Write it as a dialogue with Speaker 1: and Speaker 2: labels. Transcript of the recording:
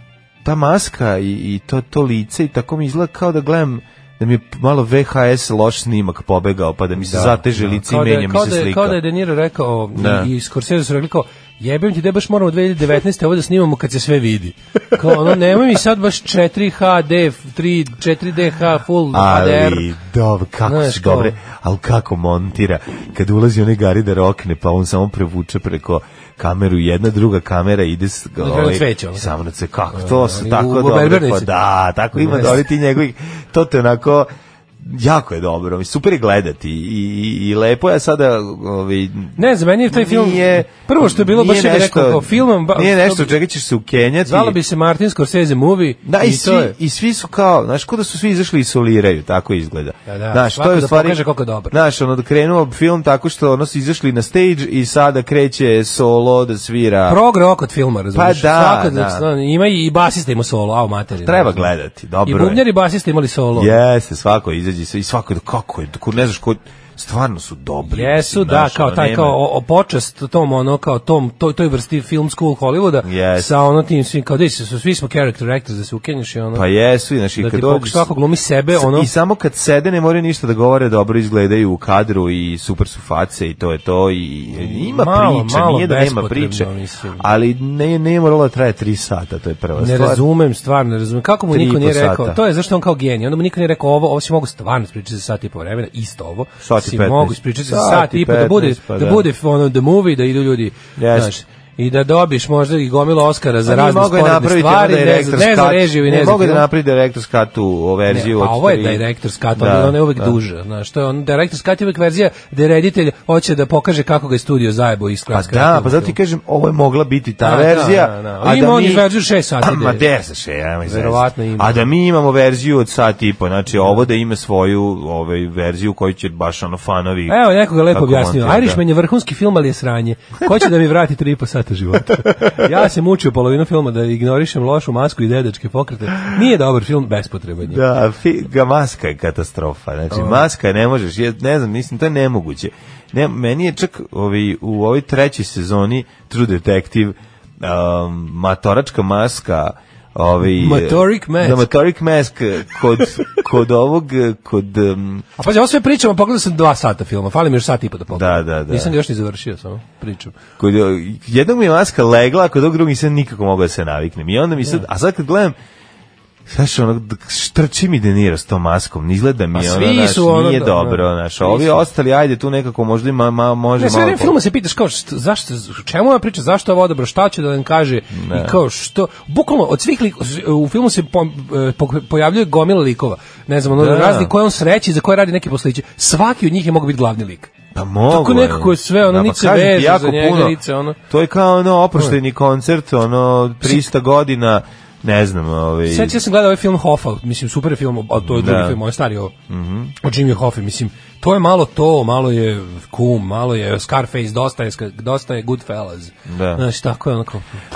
Speaker 1: ta maska i, i to, to lice i tako mi izgleda kao da gledam da mi je malo VHS loš snimak pobegao, pa da mi se zateže lice i
Speaker 2: Kao da je-
Speaker 1: menja mi
Speaker 2: kao
Speaker 1: se
Speaker 2: da je-
Speaker 1: slika.
Speaker 2: Kao da je De Niro rekao,
Speaker 1: Da.
Speaker 2: i, i Scorsese su rekli kao, jebem ti da baš moramo 2019. ovo da snimamo kad se sve vidi. Kao ono, nemoj mi sad baš 4HD, 3, 4DH, full er." HDR.
Speaker 1: ali dobro, kako
Speaker 2: Znaš,
Speaker 1: su
Speaker 2: kao-
Speaker 1: dobre, ali kako montira. Kad ulazi onaj gari da rokne, pa on samo prevuče preko kameru, jedna druga kamera ide s ovaj,
Speaker 2: kraju cveće, ono.
Speaker 1: samo na cve, kako to
Speaker 2: ali
Speaker 1: su
Speaker 2: u-
Speaker 1: tako
Speaker 2: u
Speaker 1: dobro, pa
Speaker 2: berbernici.
Speaker 1: da, tako ima
Speaker 2: Ne.
Speaker 1: da oni ti njegovih, to te onako jako je dobro, mislim, super je gledati i, i, i lepo je sada ovaj,
Speaker 2: Ne, za meni je taj film
Speaker 1: Nije-
Speaker 2: prvo što je bilo baš
Speaker 1: nije
Speaker 2: je da
Speaker 1: nešto-
Speaker 2: rekao kao filmom, ba-
Speaker 1: nije nešto
Speaker 2: to
Speaker 1: od čega ćeš se ukenjati.
Speaker 2: Zvalo bi se Martin Scorsese movie.
Speaker 1: Da, i, svi,
Speaker 2: to je.
Speaker 1: i svi su kao, znaš, kao da su svi izašli i soliraju, tako izgleda.
Speaker 2: Da, da,
Speaker 1: znaš,
Speaker 2: svako da pokaže koliko je dobar.
Speaker 1: Znaš, ono, da krenuo film tako što ono su izašli na stage i sada kreće solo da svira.
Speaker 2: Prog rock od filma, razumiješ? znači,
Speaker 1: Pa da, da.
Speaker 2: Ima i i basista ima solo, a u materiju.
Speaker 1: Treba gledati, dobro
Speaker 2: I
Speaker 1: je.
Speaker 2: bubnjar i basista imali solo.
Speaker 1: Jeste, svako izađe se i svako, da- kako je, ko, ne znaš, ko, stvarno su dobri.
Speaker 2: Jesu,
Speaker 1: mislim,
Speaker 2: da,
Speaker 1: znaš,
Speaker 2: kao
Speaker 1: ono,
Speaker 2: taj
Speaker 1: nema-
Speaker 2: kao o, o počast tom ono kao tom toj toj vrsti film school Hollywooda
Speaker 1: Yes.
Speaker 2: sa ono tim svim kao da su svi smo character actors da se ukenješ i ono
Speaker 1: Pa jesu, i znaš, i
Speaker 2: da
Speaker 1: kad
Speaker 2: ti
Speaker 1: dođu-
Speaker 2: pokuš, svako glumi sebe
Speaker 1: S-
Speaker 2: ono
Speaker 1: I samo kad sede ne moraju ništa da govore, dobro izgledaju u kadru i super su face i to je to i i ima
Speaker 2: Malo,
Speaker 1: priče,
Speaker 2: malo
Speaker 1: nije da nema
Speaker 2: bespotrebno,
Speaker 1: priče,
Speaker 2: mislim.
Speaker 1: ali ne, ne je moralo da traje tri sata, to je prva
Speaker 2: Ne
Speaker 1: Pa stvar.
Speaker 2: razumem, stvarno ne razumem. Kako mu
Speaker 1: Tri i
Speaker 2: niko
Speaker 1: po
Speaker 2: nije rekao?
Speaker 1: sata.
Speaker 2: To je zašto je on kao genij. Onda mu niko nije rekao ovo, ovo si mogu stvarno ispričati za sat i po vremena, isto ovo.
Speaker 1: Sat i
Speaker 2: si
Speaker 1: 15.
Speaker 2: mogu ispričati za
Speaker 1: Sat
Speaker 2: sat
Speaker 1: i
Speaker 2: i po, da bude,
Speaker 1: 15, pa
Speaker 2: da.
Speaker 1: da.
Speaker 2: bude ono, the movie, da idu ljudi,
Speaker 1: Jeste.
Speaker 2: znaš, i da dobiš možda i gomilo Oscara za
Speaker 1: A nije
Speaker 2: razne
Speaker 1: mogao je
Speaker 2: sporedne
Speaker 1: napraviti ono
Speaker 2: stvari, ne za,
Speaker 1: director's
Speaker 2: ne za
Speaker 1: cut.
Speaker 2: režiju i ne,
Speaker 1: Ne,
Speaker 2: za
Speaker 1: mogao je da
Speaker 2: film.
Speaker 1: napravi director's cut u o verziju.
Speaker 2: Ne,
Speaker 1: od
Speaker 2: a ovo je
Speaker 1: tri-
Speaker 2: director's cut, da, ona je uvek duža, znaš, to je on director's cut je uvek verzija gde reditelj hoće da pokaže kako ga je studio zajebo i
Speaker 1: Pa
Speaker 2: skratka.
Speaker 1: da, pa zato ti kažem, ovo je mogla biti ta
Speaker 2: Da, da,
Speaker 1: verzija.
Speaker 2: da, da.
Speaker 1: A
Speaker 2: Ima
Speaker 1: da
Speaker 2: on
Speaker 1: mi,
Speaker 2: i verziju šest sati
Speaker 1: A, Ma
Speaker 2: da je.
Speaker 1: deset še, ajmo izvesti.
Speaker 2: Verovatno ima.
Speaker 1: A da mi imamo verziju od sat i po, znači ovo da ima svoju ovaj, verziju koju će baš ono fanovi...
Speaker 2: Evo, neko ga lepo
Speaker 1: kako
Speaker 2: objasnio.
Speaker 1: montira, da.
Speaker 2: Irishman je vrhunski film, ali je sranje. Ko će da mi vrati tri i po sata života? Ja se mučio polovinu filma da ignorišem lošu masku i dedačke pokrete. Nije dobar film, bespotreban je.
Speaker 1: Da, fi, ga maska je katastrofa. Znači, maska ne možeš, ja, ne znam, mislim, to je nemoguće. Ne, meni je čak ovi, u ovoj trećoj sezoni True Detective um, matoračka maska Ovi,
Speaker 2: Motoric mask.
Speaker 1: Da, motoric mask kod, kod ovog, kod... Um,
Speaker 2: A pazi, ovo sve pričamo, pogledao sam dva sata filma, fali mi još sat i po da pogledam.
Speaker 1: Da, da, da.
Speaker 2: Nisam ga još ni završio, samo pričam.
Speaker 1: kod, jednog mi je maska legla, a kod ovog drugog nisam nikako mogao da se naviknem. I onda mi
Speaker 2: Da.
Speaker 1: sad, a sad kad gledam, Znaš, ono, d- štrči mi denira s tom maskom, ne izgleda mi,
Speaker 2: Pa
Speaker 1: ono,
Speaker 2: svi
Speaker 1: znaš,
Speaker 2: su ono,
Speaker 1: nije
Speaker 2: da,
Speaker 1: dobro,
Speaker 2: da.
Speaker 1: znaš,
Speaker 2: Svi
Speaker 1: ovi
Speaker 2: su.
Speaker 1: ostali, ajde, tu nekako možda ima, ma, može
Speaker 2: Ne, sve vreme
Speaker 1: po-
Speaker 2: filma se pitaš kao što, zašto, čemu ova priča, zašto je ovo odabro, šta će da nam kaže i kao što, bukvalno od svih lik, u filmu se po, e, po- pojavljuje gomila likova, ne znam, ono,
Speaker 1: Da.
Speaker 2: razni koje on sreći, za koje radi neke posliće, svaki od njih je mogao biti glavni lik.
Speaker 1: Pa mogu.
Speaker 2: Tako nekako je sve, ono,
Speaker 1: Da, pa
Speaker 2: nit se
Speaker 1: kažem ti,
Speaker 2: veže
Speaker 1: jako
Speaker 2: za njega,
Speaker 1: puno.
Speaker 2: nit se, ono.
Speaker 1: To je kao, ono, oprošteni koncert, ono, 300 godina, ne znam, ovi...
Speaker 2: Sveći ja sam gledao ovaj film Hoffa, mislim, super je film, a to je drugi
Speaker 1: Da. Mhm.
Speaker 2: film, on je stari ovo, o Jimmy Hoffa, mislim, to je malo to, malo je kum, malo je Scarface, dosta je, dosta je Goodfellas.
Speaker 1: Da.
Speaker 2: Znači, tako je onako.